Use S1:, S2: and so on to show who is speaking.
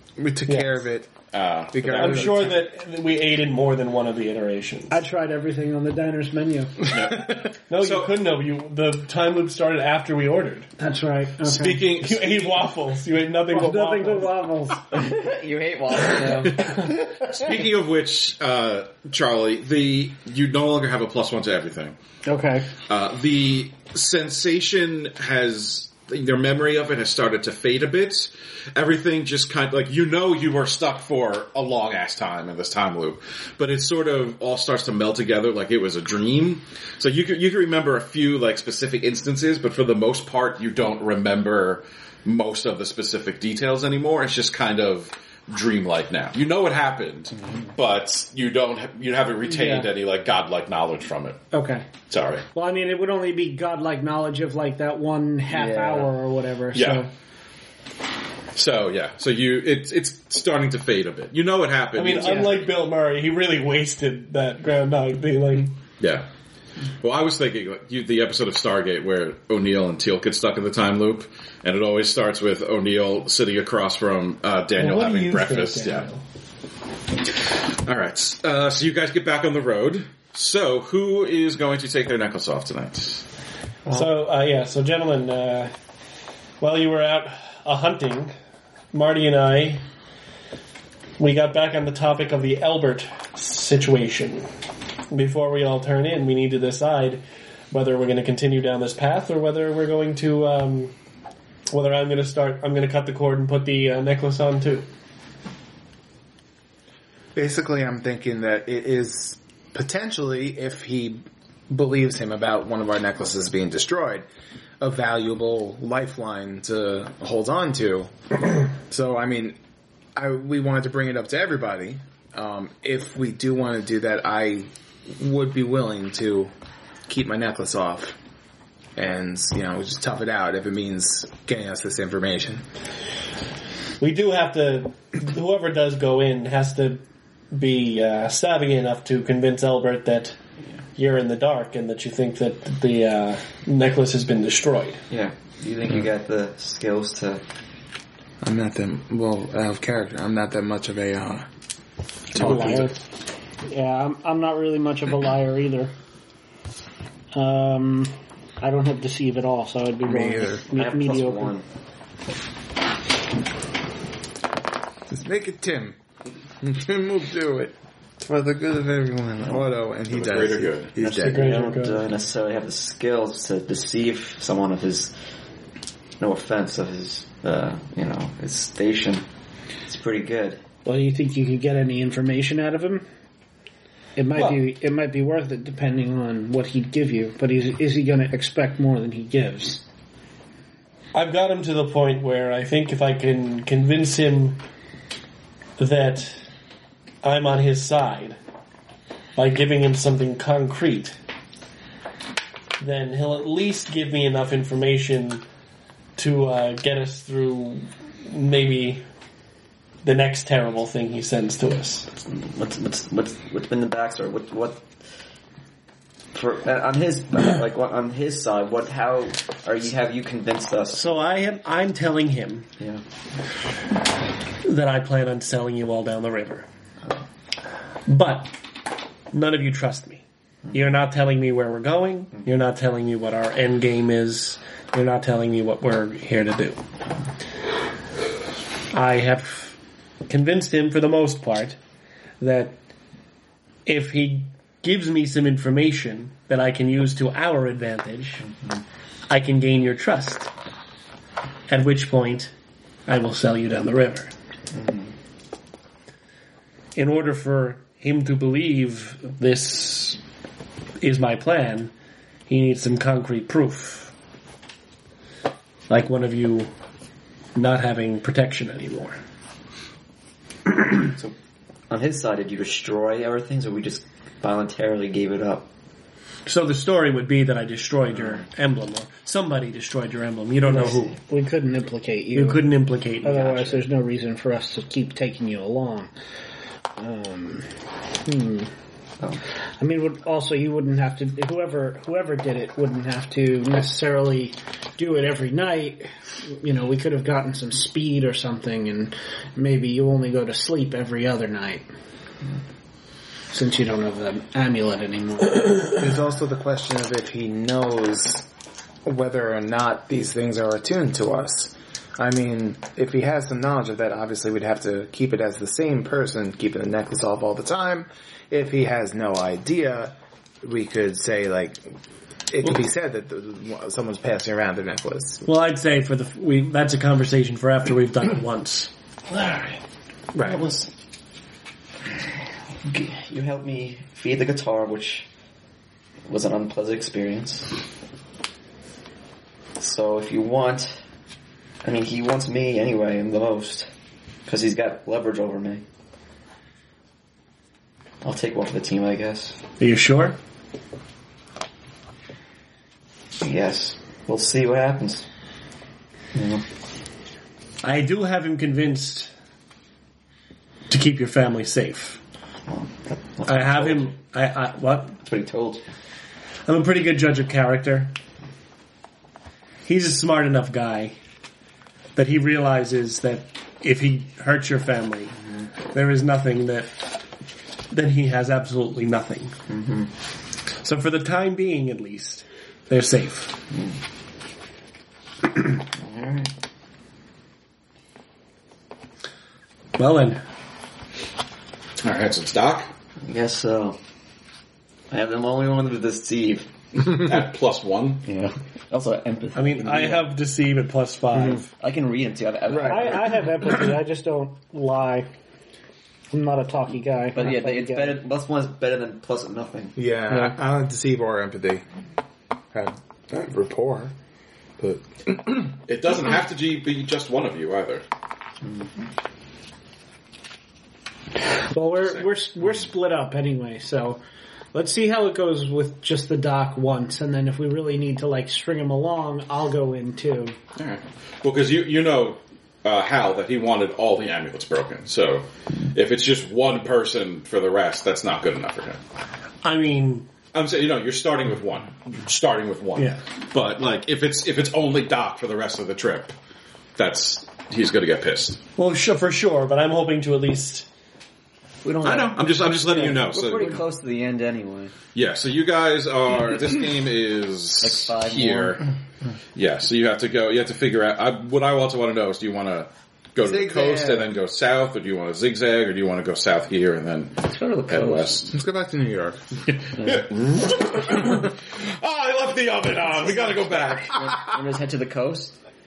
S1: we took care of it.
S2: Uh,
S1: We got
S3: I'm
S1: rid of
S3: sure that we ate in more than one of the iterations.
S4: I tried everything on the diner's menu.
S3: no,
S2: So-
S3: you couldn't have. You the time loop started after we ordered.
S4: That's right. Okay.
S2: Speaking,
S3: You ate waffles. You ate nothing but
S4: Nothing but
S3: waffles.
S4: waffles.
S5: you hate water now.
S2: speaking of which, uh, Charlie, the you no longer have a plus one to everything.
S4: okay.
S2: Uh, the sensation has their memory of it has started to fade a bit. Everything just kind of like you know you were stuck for a long ass time in this time loop, but it sort of all starts to meld together like it was a dream. So you can, you can remember a few like specific instances, but for the most part you don't remember most of the specific details anymore. It's just kind of dreamlike now. You know what happened, but you don't ha- you haven't retained
S4: Yeah.
S2: any like godlike knowledge from it.
S4: Okay.
S2: Sorry.
S4: Well, I mean, it would only be godlike knowledge of like that one half
S5: Yeah.
S4: hour or whatever.
S2: Yeah. So yeah, so you it's it's starting to fade a bit. You know what happened.
S3: I mean,
S2: It's-
S3: unlike Bill Murray, he really wasted that groundhog feeling.
S2: yeah. Well, I was thinking like, you, the episode of Stargate where O'Neill and Teal get stuck in the time loop, and it always starts with O'Neill sitting across from uh, Daniel
S3: What do
S2: having
S3: you
S2: breakfast.
S3: think, Daniel?
S2: yeah. All right. Uh, so you guys get back on the road. So who is going to take their necklace off tonight?
S3: So uh, yeah, so gentlemen, uh, while you were out uh, hunting, Marty and I, we got back on the topic of the Albert situation. Before we all turn in, we need to decide whether we're going to continue down this path or whether we're going to um, whether I'm going to start. I'm going to cut the cord and put the uh, necklace on too.
S1: Basically, I'm thinking that it is potentially, if he believes him about one of our necklaces being destroyed, a valuable lifeline to hold on to. so, I mean, I, we wanted to bring it up to everybody. Um, if we do want to do that, I would be willing to keep my necklace off. And, you know, just tough it out if it means getting us this information.
S3: We do have to. Whoever does go in has to be uh, savvy enough to convince Albert that you're in the dark and that you think that the uh, necklace has been destroyed.
S5: Yeah. Do you think you got the skills to?
S1: I'm not that, well, out of character. I'm not that much of a, uh, talker.
S4: Liar. Yeah, I'm, I'm not really much of a liar either. Um, I don't have deceive at all, so I'd be rolling
S1: either.
S4: me-
S5: I have plus
S4: mediocre.
S5: one.
S1: Just make it Tim. Tim will do it. For the good of everyone. Auto, and
S2: For
S1: he
S2: the
S1: does.
S2: greater good.
S1: He's
S3: the
S1: dead.
S3: great-
S5: I don't
S3: Okay.
S5: uh, necessarily have the skills to deceive someone of his. No offense of his, uh, you know, his station. It's pretty good.
S4: Well, do you think you could get any information out of him? It might
S3: Well-
S4: be it might be worth it depending on what he'd give you, but is, is he going to expect more than he gives?
S3: I've got him to the point where I think if I can convince him that I'm on his side by giving him something concrete, then he'll at least give me enough information to uh, get us through maybe the next terrible thing he sends to us.
S5: What's what's what's what's been the backstory? What what for uh, on his like what, on his side? What how are you? Have you convinced us?
S3: So I am I'm telling him
S5: Yeah.
S3: that I plan on selling you all down the river. But none of you trust me. You're not telling me where we're going. You're not telling me what our end game is. You're not telling me what we're here to do. I have convinced him for the most part that if he gives me some information that I can use to our advantage, I can gain your trust. At which point, I will sell you down the river. In order for him to believe this is my plan, he needs some concrete proof. Like one of you not having protection anymore.
S5: On his side, did you destroy our things, or we just voluntarily gave it up?
S3: So the story would be that I destroyed your emblem, or somebody destroyed your emblem. You don't know who.
S4: We couldn't implicate you.
S3: You couldn't implicate me.
S4: Otherwise,
S3: Gotcha.
S4: there's no reason for us to keep taking you along. Um, hmm.
S5: Oh.
S4: I mean, would, also you wouldn't have to. Whoever whoever did it wouldn't have to necessarily do it every night. You know, we could have gotten some speed or something, and maybe you only go to sleep every other night. Since you don't have the amulet anymore,
S1: There's also the question of if he knows whether or not these things are attuned to us. I mean, if he has some knowledge of that, obviously we'd have to keep it as the same person, keeping the necklace off all the time. If he has no idea, we could say like, it could be said that the, someone's passing around the necklace.
S3: Well, I'd say for the we that's a conversation for after we've done it once.
S1: Right.
S5: You helped me feed the guitar, which was an unpleasant experience. So if you want, I mean, he wants me anyway, and the most, because he's got leverage over me. I'll take one for the team, I guess.
S3: Are you sure?
S5: Yes, we'll see what happens. You know,
S3: I do have him convinced to keep your family safe. I have him. I, I what?
S5: that's what he told. you.
S3: I'm a pretty good judge of character. He's a smart enough guy that he realizes that if he hurts your family, there is nothing that then he has absolutely nothing. So for the time being, at least, they're safe. Well then,
S2: All right, some stock
S5: I guess so. I am the only one to deceive.
S2: at plus one.
S5: Yeah. Also, empathy.
S3: I mean, I have deceive at plus five.
S5: I can read him too. I've, I've,
S4: I, I have empathy. I just don't lie. I'm not a talky guy.
S5: But yeah,
S4: I play
S5: it's
S4: the game.
S5: better. Plus one is better than plus nothing.
S1: Yeah, I don't deceive or empathy. Have, have rapport, but
S2: It doesn't have to g- be just one of you either.
S4: Well, we're we're we're split up anyway, so Let's see how it goes with just the doc once, and then if we really need to like string him along, I'll go in too.
S2: All right. Well, because you you know uh, Hal that he wanted all the amulets broken. So if it's just one person for the rest, that's not good enough for him.
S3: I mean,
S2: I'm saying you know you're starting with one, You're starting with one.
S3: Yeah.
S2: But like if it's if it's only Doc for the rest of the trip, that's he's going to get pissed.
S3: well, sure, for sure, but I'm hoping to at least.
S5: We don't.
S2: I know. I'm just I'm just letting you know.
S5: We're
S2: So
S5: pretty close to the end anyway.
S2: yeah. So you guys are. This game is
S5: Like five
S2: here. Yeah. So you have to go. You have to figure out. I, what I also want to know is, do you want to go to the
S5: Zigzag.
S2: coast and then go south, or do you want to zigzag, or do you want to go south here and then
S5: Let's go to the
S2: head
S5: coast.
S2: west?
S1: Let's go back to New York.
S2: Oh, I left the oven on. We got to go back.
S5: Want to just head to the coast?